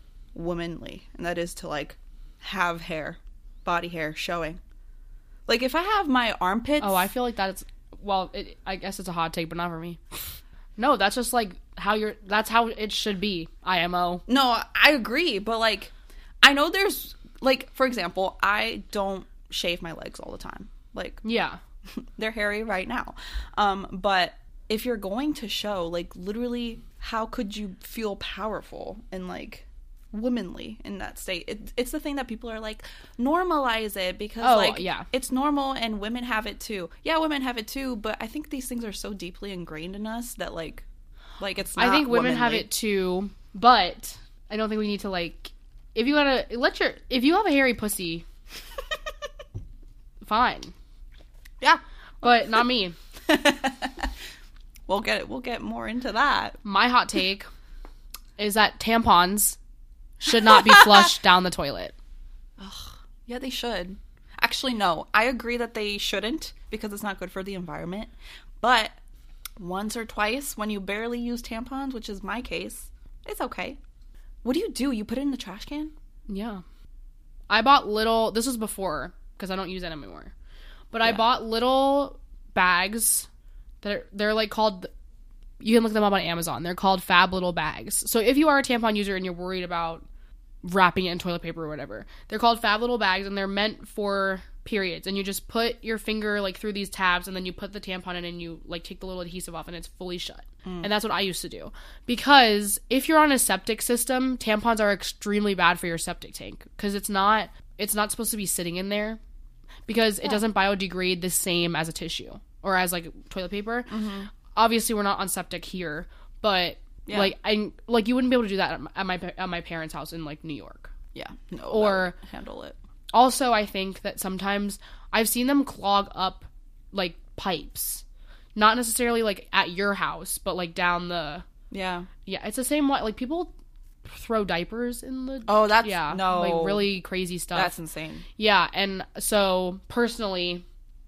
womanly, and that is to like have hair, body hair showing. Like if I have my armpits, Oh, I feel like that's well. It, I guess it's a hot take, but not for me. No, that's just like how you're. That's how it should be. IMO. No, I agree, but like I know there's like for example, I don't shave my legs all the time. Like Yeah. they're hairy right now. Um but if you're going to show like literally how could you feel powerful and like womanly in that state it, it's the thing that people are like normalize it because Oh, like yeah. it's normal and women have it too yeah women have it too but i think these things are so deeply ingrained in us that like like it's not I think women have womanly. it too, but I don't think we need to like. If you gotta let your if you have a hairy pussy, fine, yeah but not me. we'll get we'll get more into that. My hot take is that tampons should not be flushed down the toilet. Yeah, they should. Actually, no. I agree that they shouldn't because it's not good for the environment. But once or twice when you barely use tampons, which is my case, it's okay. What do you do? You put it in the trash can? Yeah. I bought little, this was before because I don't use it anymore. But I bought little bags that are, they're like called, you can look them up on Amazon. They're called fab little bags. So if you are a tampon user and you're worried about wrapping it in toilet paper or whatever, they're called fab little bags and they're meant for periods. And you just put your finger like through these tabs and then you put the tampon in and you like take the little adhesive off and it's fully shut. And that's what I used to do. Because if you're on a septic system, tampons are extremely bad for your septic tank because it's not it's not supposed to be sitting in there because it doesn't biodegrade the same as a tissue or as like toilet paper. Obviously, we're not on septic here, but Yeah. like I like you wouldn't be able to do that at my- at my pa- at my parents' house in like New York. Yeah. No. Or- Or handle it. Also, I think that sometimes I've seen them clog up like pipes, not necessarily like at your house, but like down the Yeah. yeah. It's the same way like people throw diapers in the Oh, that's yeah no. like really crazy stuff. that's insane. Yeah, and so personally,